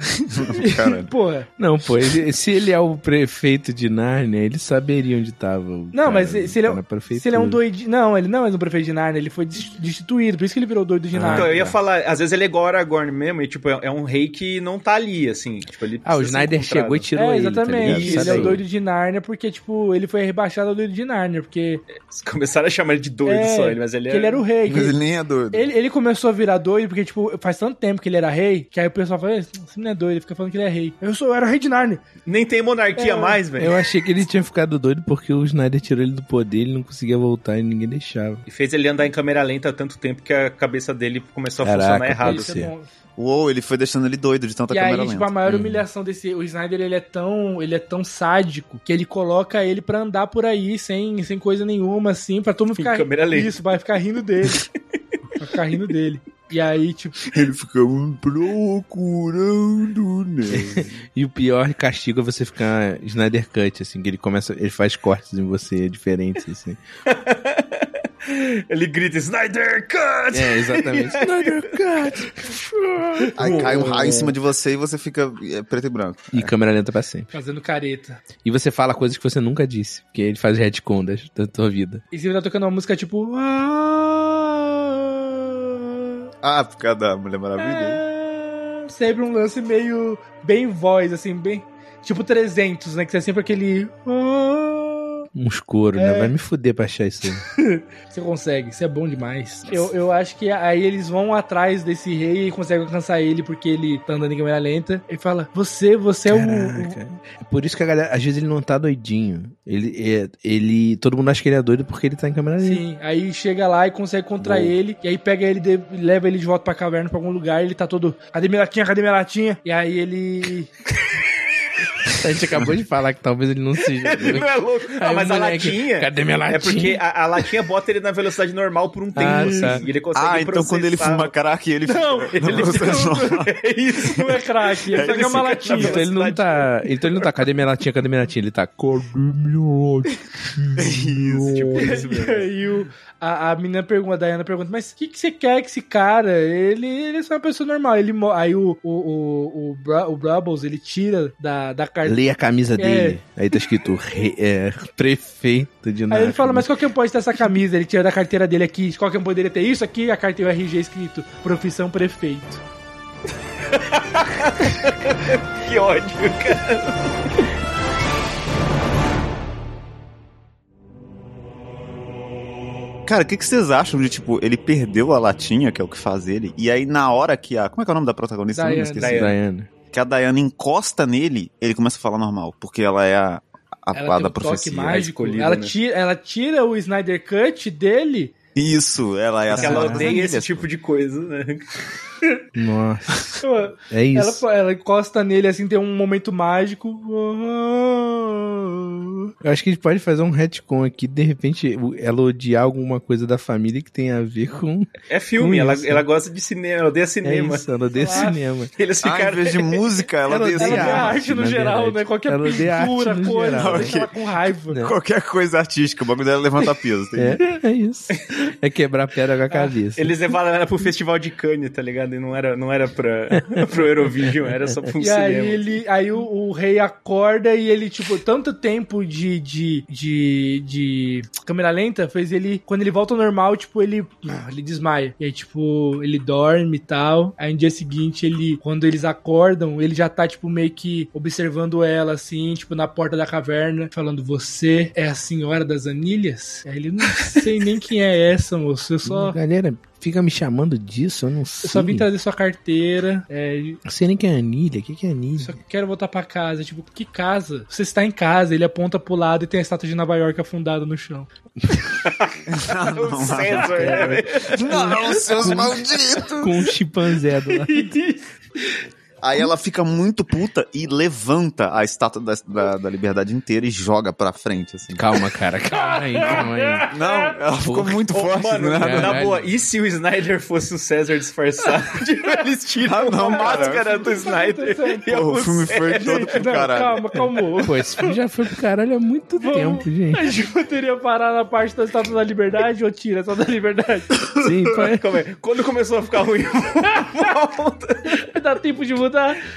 Caralho. Porra. Não, pô, ele- se ele é o prefeito de Nárnia, ele saberia onde tava. o Não, mas se ele é tá um- na prefeitura. Se ele é um doidinho. Não, ele não é um prefeito de Narnia, ele foi des- destituído, por isso que ele virou doido de Ah, Então, Narnia. eu ia tá. falar, às vezes ele é igual Aragorn mesmo, e tipo, é é um rei que não tá ali, assim. Tipo, ele Ah, o precisa ser Snyder encontrado. chegou e tirou é, ele. exatamente. Tá Ele, ligado? Isso é o aí. doido de Narnia porque, tipo, ele foi rebaixado ao doido de Narnia, porque Eles Começaram a chamar ele de doido É, só ele, mas ele que ele era o rei. que Mas ele... ele nem é doido. ele começou a virar doido porque, tipo, faz tanto tempo que ele era rei, que aí o pessoal fala, esse esse menino é doido, ele fica falando que ele é rei. Eu sou, eu era o rei de Narnia. Nem tem monarquia É. mais, velho. Eu achei que ele tinha ficado doido porque o Snyder tirou ele do poder, ele não conseguia voltar e ninguém deixava. E fez ele andar em câmera lenta há tanto tempo que a cabeça dele começou a Caraca, funcionar errado. pode Isso é ser. bom. Uou, ele foi deixando ele doido de tanta e aí, câmera tipo, lenta. a maior Uhum. humilhação desse. O Snyder, ele é tão. Ele é tão sádico que ele coloca ele pra andar por aí sem, sem coisa nenhuma, assim, pra todo mundo Em ficar. câmera lenta. Isso, vai ficar rindo dele. vai ficar rindo dele. E aí, tipo, Ele fica "Hum, procurando, né? E o pior castigo é você ficar Snyder Cut, assim, que ele começa, ele faz cortes em você diferentes, assim. Ele grita, Snyder, cut! É, exatamente. Snyder Cut! Aí cai um raio em cima de você e você fica é, preto e branco. E câmera lenta pra sempre. fazendo careta. E você fala coisas que você nunca disse, porque ele faz retcon da, da tua vida. E você tá tocando uma música tipo. ah, Ah, por causa da Mulher Maravilha? ah, Sempre um lance meio. Bem voz, assim, bem. Tipo 300, né? Que é sempre aquele. ah, Uns couro, É. né? Vai me fuder pra achar isso aí. Você consegue, isso é bom demais. Eu, eu acho que aí eles vão atrás desse rei e conseguem alcançar ele porque ele tá andando em câmera lenta. Ele fala: Você, você um- é o. Caraca. É Por isso que a galera, às vezes ele não tá doidinho. Ele, é, ele, todo mundo acha que ele é doido porque ele tá em câmera o- lenta. Sim, aí chega lá e consegue contra Uou. ele, e aí pega ele, de- leva ele de volta pra caverna pra algum lugar, ele tá todo. Cadê minha latinha? Cadê minha latinha? E aí ele. A gente acabou de falar que talvez ele não seja. Ele não é louco. Ah, Aí o mas a moleque, latinha... Cadê minha latinha? É porque a, a latinha bota ele na velocidade normal por um tempo, Ah, tá. assim, e ele consegue Ah, então quando ele processar- fuma crack, ele Não, fica. ele Não, você não. É isso. Não é craque, ele Aí só ele quer fica uma na latinha. Então ele não tá. Então ele não tá. Cadê minha latinha? Cadê minha latinha? Ele tá. Cadê minha Isso, tipo, E aí o- a, a menina pergunta, a Diana pergunta, mas o que, que você quer que esse cara? Ele, ele é só uma pessoa normal. Ele, mo- aí o, o, o, o, Bra- o Brubbles, ele tira da, da carta. Leia a camisa dele. Aí tá escrito re- é, prefeito de Aí Nápoles. ele fala, mas qualquer um pode ter essa camisa. Ele tira da carteira dele aqui. Qualquer um poderia ter isso aqui. A carteira é RG escrito, profissão prefeito. Que ódio, cara. Cara, o que, que vocês acham de, tipo, ele perdeu a latinha, que é o que faz ele, e aí na hora que a. Como é que é o nome da protagonista? Eu não me Diana. esqueci. Diana. Diana. Que a Diana encosta nele, ele começa a falar normal, porque ela é a, a, Ela lá tem da um toque profecia. é mágico. escolhida, Ela, né? tira, ela tira o Snyder Cut dele. Isso, ela é a Porque ela senhora das odeia esse anilhas, tipo de coisa, né? Nossa. É Ela, isso. ela encosta nele, assim, tem um momento mágico. Eu acho que a gente pode fazer um retcon aqui. De repente, o- ela odiar alguma coisa da família que tem a ver com. É filme, Com ela, isso. ela gosta de cinema, ela odeia É cinema. isso, ela odeia Claro. cinema. Eles Ah, em ficaram. vez de música, Ela ela, ela odeia Ela odeia a desenha. arte, arte no na geral, verdade. né? Qualquer Ela odeia a pintura, arte no coisa, geral. deixa ela tá com raiva. Né? Qualquer coisa artística, o bagulho dela é levantar peso. tem jeito. É, é isso. É quebrar pedra com a cabeça. Eles levaram ela pro festival de Cannes, tá ligado? E não era, não era pra, pro Eurovision, era só pro E aí cinema. ele. Aí o, o rei acorda e ele, tipo, tanto tempo de, de. de. de câmera lenta fez ele. Quando ele volta ao normal, tipo, ele. Ele desmaia. E aí, tipo, ele dorme e tal. Aí no dia seguinte, ele. Quando eles acordam, ele já tá, tipo, meio que observando ela, assim, tipo, na porta da caverna, falando: Você é a senhora das anilhas? Aí ele não sei nem quem é essa, moço. Eu só. Galera, fica me chamando disso, eu não Eu sei. só vim trazer sua carteira. É, Não sei nem que é anilha. O que, que é anilha? só quero voltar pra casa. Tipo, que casa? Você está em casa, ele aponta pro lado e tem a estátua de Nova York afundada no chão. Não, O César, né? não, não, seus malditos! Com um chimpanzé do lado. Aí ela fica muito puta e levanta a estátua da, da, da liberdade inteira e joga pra frente, assim. Calma, cara, calma aí, calma aí. Não, ela ficou muito Ô, forte, Mano, né? na Caralho. boa, e se o Snyder fosse o César disfarçado? Tipo, eles tiram Ah, não, a cara. máscara do Snyder. e é Pô, o filme foi César. todo pro Não, caralho. calma, calma. Pô, esse filme já foi pro caralho há muito Vamos. tempo, gente. A gente poderia parar na parte da estátua da liberdade ou tira a estátua da liberdade? Sim, foi. Calma aí. Quando começou a ficar ruim, volta. Dá tempo de da.